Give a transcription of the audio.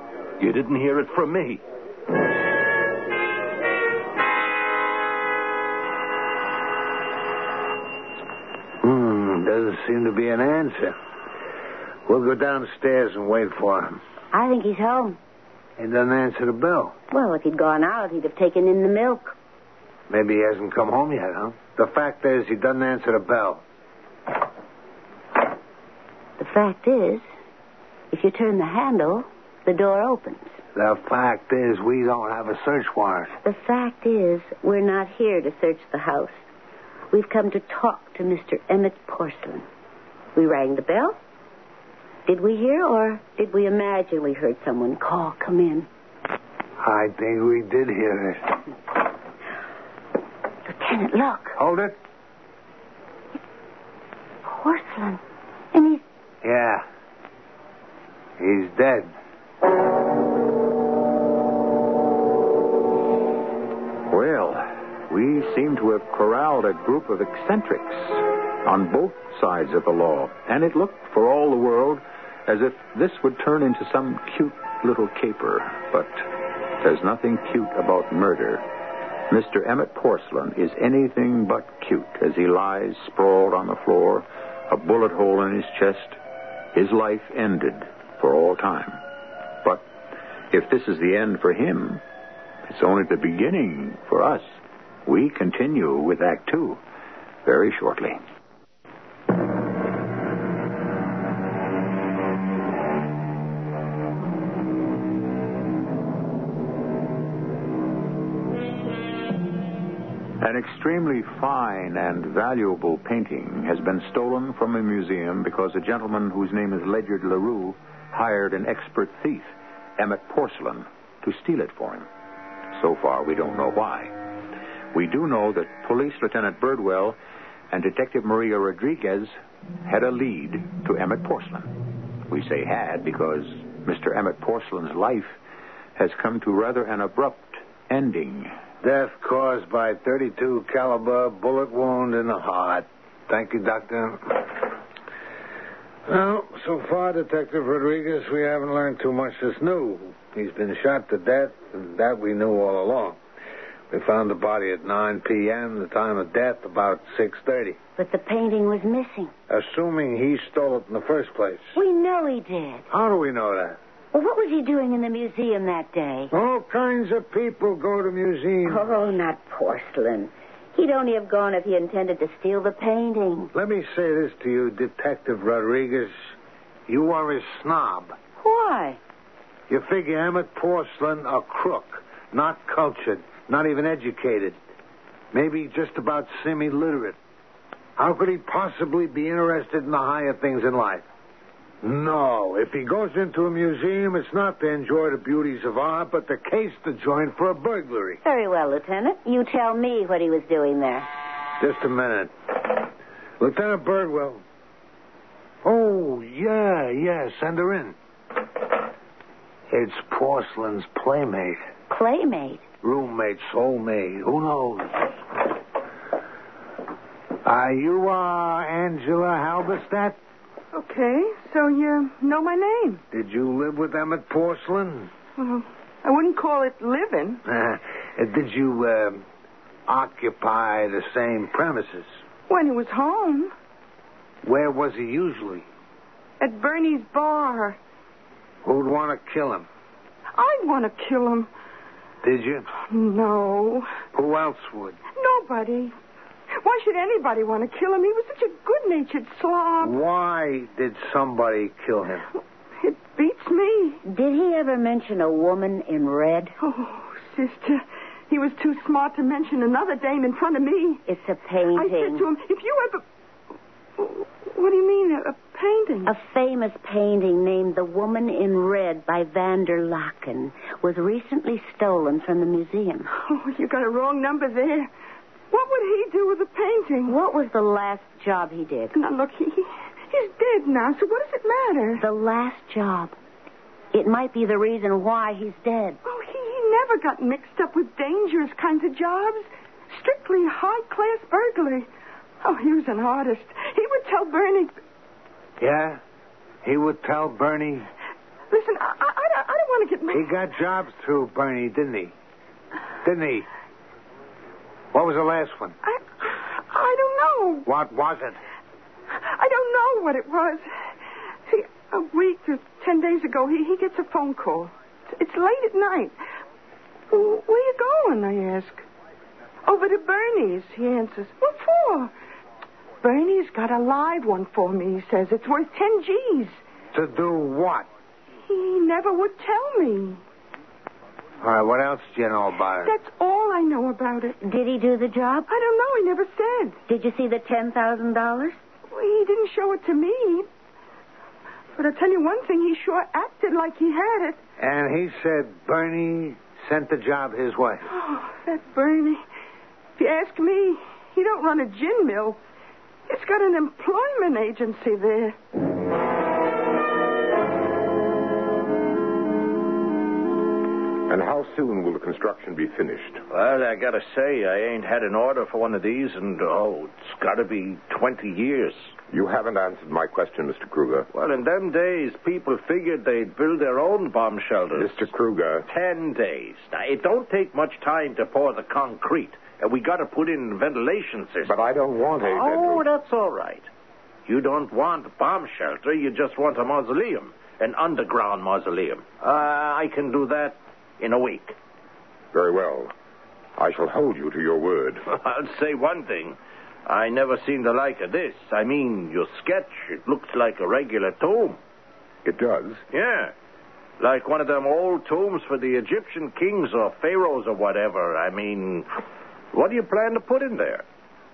you didn't hear it from me. Hmm, doesn't seem to be an answer. We'll go downstairs and wait for him. I think he's home. He doesn't answer the bell. Well, if he'd gone out, he'd have taken in the milk. Maybe he hasn't come home yet, huh? The fact is, he doesn't answer the bell. The fact is, if you turn the handle, the door opens. The fact is, we don't have a search warrant. The fact is, we're not here to search the house. We've come to talk to Mr. Emmett Porcelain. We rang the bell. Did we hear or did we imagine we heard someone call, come in? I think we did hear it. Lieutenant, look. Hold it? Porcelain. And he's. Yeah. He's dead. Well, we seem to have corralled a group of eccentrics on both sides of the law, and it looked, for all the world, as if this would turn into some cute little caper. But there's nothing cute about murder. Mr. Emmett Porcelain is anything but cute as he lies sprawled on the floor, a bullet hole in his chest. His life ended for all time. But if this is the end for him, it's only the beginning for us. We continue with Act Two very shortly. An extremely fine and valuable painting has been stolen from a museum because a gentleman whose name is Ledyard LaRue hired an expert thief, Emmett Porcelain, to steal it for him. So far, we don't know why. We do know that Police Lieutenant Birdwell and Detective Maria Rodriguez had a lead to Emmett Porcelain. We say had because Mr. Emmett Porcelain's life has come to rather an abrupt ending Death caused by 32 caliber bullet wound in the heart. Thank you, Doctor. Well, so far, Detective Rodriguez, we haven't learned too much that's new. He's been shot to death, and that we knew all along. We found the body at 9 p.m., the time of death about 6.30. But the painting was missing. Assuming he stole it in the first place. We know he did. How do we know that? Well, what was he doing in the museum that day? All kinds of people go to museums. Oh, not porcelain. He'd only have gone if he intended to steal the painting. Let me say this to you, Detective Rodriguez. You are a snob. Why? You figure Emmett Porcelain a crook, not cultured, not even educated. Maybe just about semi-literate. How could he possibly be interested in the higher things in life? No, if he goes into a museum, it's not to enjoy the beauties of art, but to case the joint for a burglary. Very well, Lieutenant. You tell me what he was doing there. Just a minute. Lieutenant Birdwell. Oh, yeah, yeah, send her in. It's Porcelain's playmate, Playmate. roommate, soulmate, who knows? Are you, uh, Angela Halberstadt? Okay, so you know my name. Did you live with Emmett Porcelain? Well, I wouldn't call it living. Uh, did you um occupy the same premises? When he was home, Where was he usually? at Bernie's bar, Who'd want to kill him? I'd want to kill him. Did you? No, Who else would? nobody. Why should anybody want to kill him? He was such a good-natured slob. Why did somebody kill him? It beats me. Did he ever mention a woman in red? Oh, sister, he was too smart to mention another dame in front of me. It's a I said painting. to him, if you ever... What do you mean, a, a painting? A famous painting named The Woman in Red by Van der Laken was recently stolen from the museum. Oh, you got a wrong number there. What would he do with a painting? What was the last job he did? Now, look, he, he's dead now, so what does it matter? The last job. It might be the reason why he's dead. Oh, he, he never got mixed up with dangerous kinds of jobs. Strictly high-class burglary. Oh, he was an artist. He would tell Bernie... Yeah? He would tell Bernie. Listen, I, I, I don't- I don't want to get... He mixed. got jobs through Bernie, didn't he? Didn't he? What was the last one? I, I don't know. What was it? I don't know what it was. See, a week or ten days ago, he, he gets a phone call. It's late at night. "W- Where you going, I ask. Over to Bernie's, he answers. What for? Bernie's got a live one for me, he says. It's worth ten G's. To do what? He never would tell me. All right, what else do you know about it? That's all I know about it. Did he do the job? I don't know. He never said. Did you see the $10,000? Well, he didn't show it to me. But I'll tell you one thing, he sure acted like he had it. And he said Bernie sent the job his way. Oh, that Bernie. If you ask me, he don't run a gin mill. He's got an employment agency there. And how soon will the construction be finished? Well, I gotta say, I ain't had an order for one of these, and oh, it's gotta be 20 years. You haven't answered my question, Mr. Kruger. Well, in them days, people figured they'd build their own bomb shelters. Mr. Kruger, Ten days. Now, it don't take much time to pour the concrete, and we gotta put in ventilation systems. but I don't want a Oh, bedroom. that's all right. You don't want bomb shelter. You just want a mausoleum, an underground mausoleum. Uh, I can do that in a week. Very well. I shall hold you to your word. I'll say one thing. I never seen the like of this. I mean, your sketch, it looks like a regular tomb. It does. Yeah. Like one of them old tombs for the Egyptian kings or pharaohs or whatever. I mean, what do you plan to put in there?